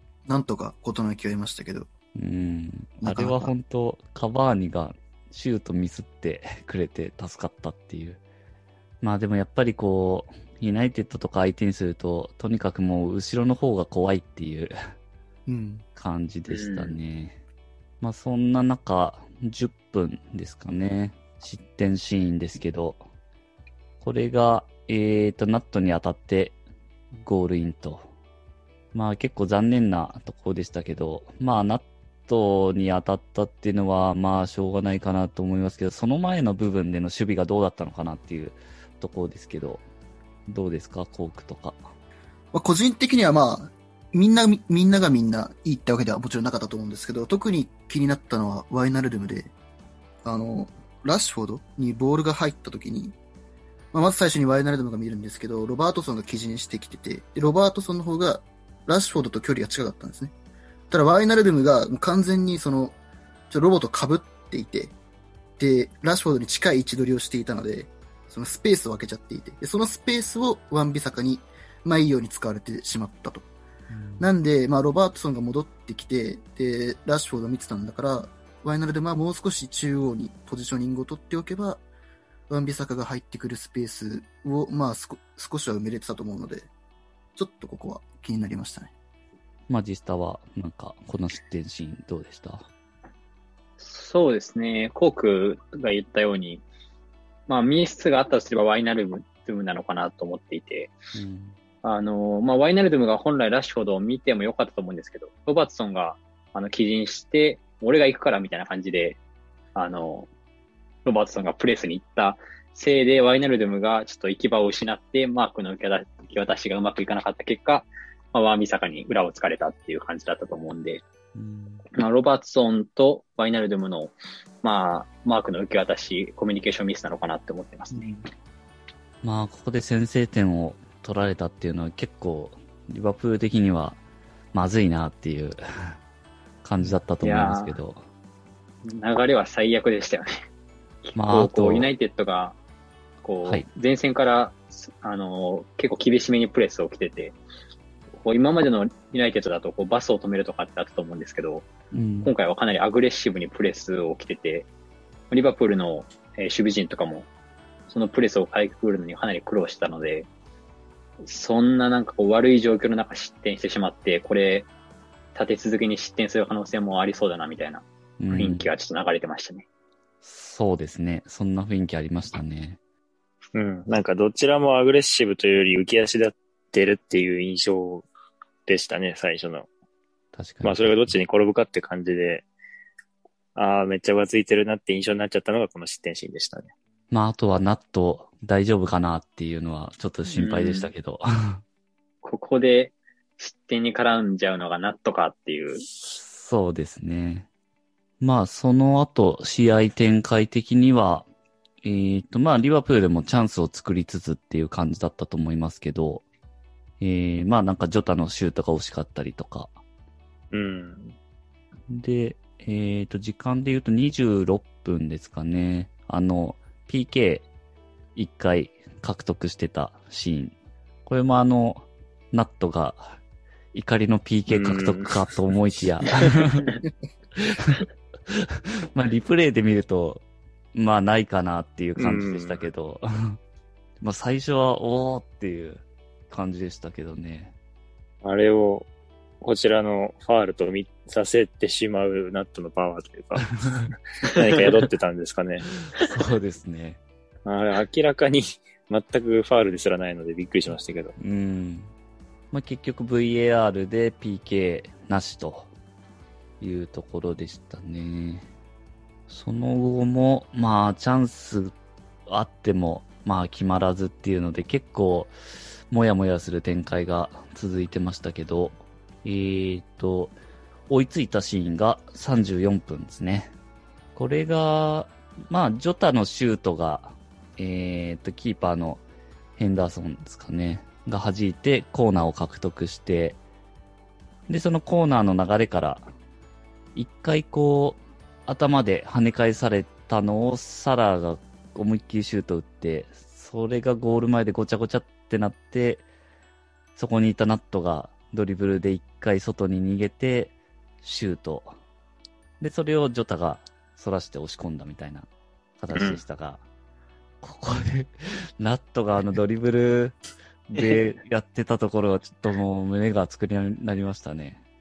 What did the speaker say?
なんとか事なきを得ましたけど。うん。あれは本当カバーニがシュートミスってくれて助かったっていう。まあでもやっぱりこう、ユナイテッドとか相手にすると、とにかくもう後ろの方が怖いっていううん。感じでしたね。まあそんな中、10分ですかね。失点シーンですけど、これが、えーと、ナットに当たってゴールインと。まあ結構残念なところでしたけど、まあナットに当たったっていうのはまあしょうがないかなと思いますけど、その前の部分での守備がどうだったのかなっていうところですけど、どうですか、コークとか。まあ、個人的にはまあ、みんな、みんながみんないいってわけではもちろんなかったと思うんですけど、特に気になったのはワイナルドゥムで、あの、ラッシュフォードにボールが入った時に、まあ、まず最初にワイナルドゥムが見るんですけど、ロバートソンが起陣してきてて、でロバートソンの方がラッシュフォードと距離が近かったんですね。ただ、ワイナルドゥムが完全にその、ちょロボと被っていて、で、ラッシュフォードに近い位置取りをしていたので、そのスペースを空けちゃっていて、でそのスペースをワンビサカに、まあいいように使われてしまったと。なんで、まあロバートソンが戻ってきて、で、ラッシュフォードを見てたんだから、ワイナルドゥムはもう少し中央にポジショニングを取っておけば、ワンビサカが入ってくるスペースを、まあ、すこ少しは埋めれてたと思うので、ちょっとここは気になりましたね。マジスタは、なんか、この失点シーンどうでした？そうですね。コークが言ったように、まあ、ミスがあったとすればワイナルドゥムなのかなと思っていて、うん。あの、まあ、ワイナルドゥムが本来ラッシュフォードを見てもよかったと思うんですけど、ロバートソンが、あの、起陣して、俺が行くからみたいな感じで、あの、ロバートソンがプレスに行ったせいで、ワイナルドゥムがちょっと行き場を失って、マークの受け渡受け渡しがうまくいかなかった結果、まあ、ワーミサカに裏をつかれたっていう感じだったと思うんで、うん。まあ、ロバートソンとワイナルドゥムの、まあ、マークの受け渡し、コミュニケーションミスなのかなって思ってますね。まあ、ここで先制点を取られたっていうのは結構、リバプール的には、まずいなっていう感じだったと思うんですけど。流れは最悪でしたよね。まあこうあとユナイテッドが、こう、はい前線から、あの、結構厳しめにプレスを来てて、こう今までのユナイテッドだとこうバスを止めるとかってあったと思うんですけど、うん今回はかなりアグレッシブにプレスを来てて、リバプールの、えー守備陣とかも、そのプレスをかいくぐるのにかなり苦労したので、そんななんかこう悪い状況の中失点してしまって、これ、立て続けに失点する可能性もありそうだなみたいなうん雰囲気がちょっと流れてましたね。そうですね。そんな雰囲気ありましたね。うん。なんかどちらもアグレッシブというより浮き足立ってるっていう印象でしたね、最初の。確かに。まあそれがどっちに転ぶかって感じで、ああ、めっちゃ浮ついてるなって印象になっちゃったのがこの失点シーンでしたね。まあ、あとはナット大丈夫かなっていうのはちょっと心配でしたけど。ここで失点に絡んじゃうのがナットかっていう。そうですね。まあ、その後、試合展開的には、えっ、と、まあ、リバプールもチャンスを作りつつっていう感じだったと思いますけど、えー、まあ、なんかジョタのシュートが惜しかったりとか。うん。で、えっ、と、時間で言うと26分ですかね。あの、PK1 回獲得してたシーン。これもあの、ナットが怒りの PK 獲得かと思いきや。まあ、リプレイで見ると、まあ、ないかなっていう感じでしたけど。まあ、最初は、おーっていう感じでしたけどね。あれを、こちらのファールと見させてしまうナットのパワーというか、何か宿ってたんですかね。そうですね。あれ明らかに全くファールですらないのでびっくりしましたけど。うん。まあ、結局 VAR で PK なしというところでしたね。その後も、まあ、チャンスあっても、まあ、決まらずっていうので、結構、もやもやする展開が続いてましたけど、えーと、追いついたシーンが34分ですね。これが、まあ、ジョタのシュートが、えーと、キーパーのヘンダーソンですかね。が弾いてコーナーを獲得して、で、そのコーナーの流れから、一回こう、頭で跳ね返されたのをサラーが思いっきりシュート打って、それがゴール前でごちゃごちゃってなって、そこにいたナットがドリブルで一回外に逃げて、シュート。で、それをジョタが反らして押し込んだみたいな形でしたが、ここで、ナットがあのドリブルでやってたところはちょっともう胸が熱くなりましたね。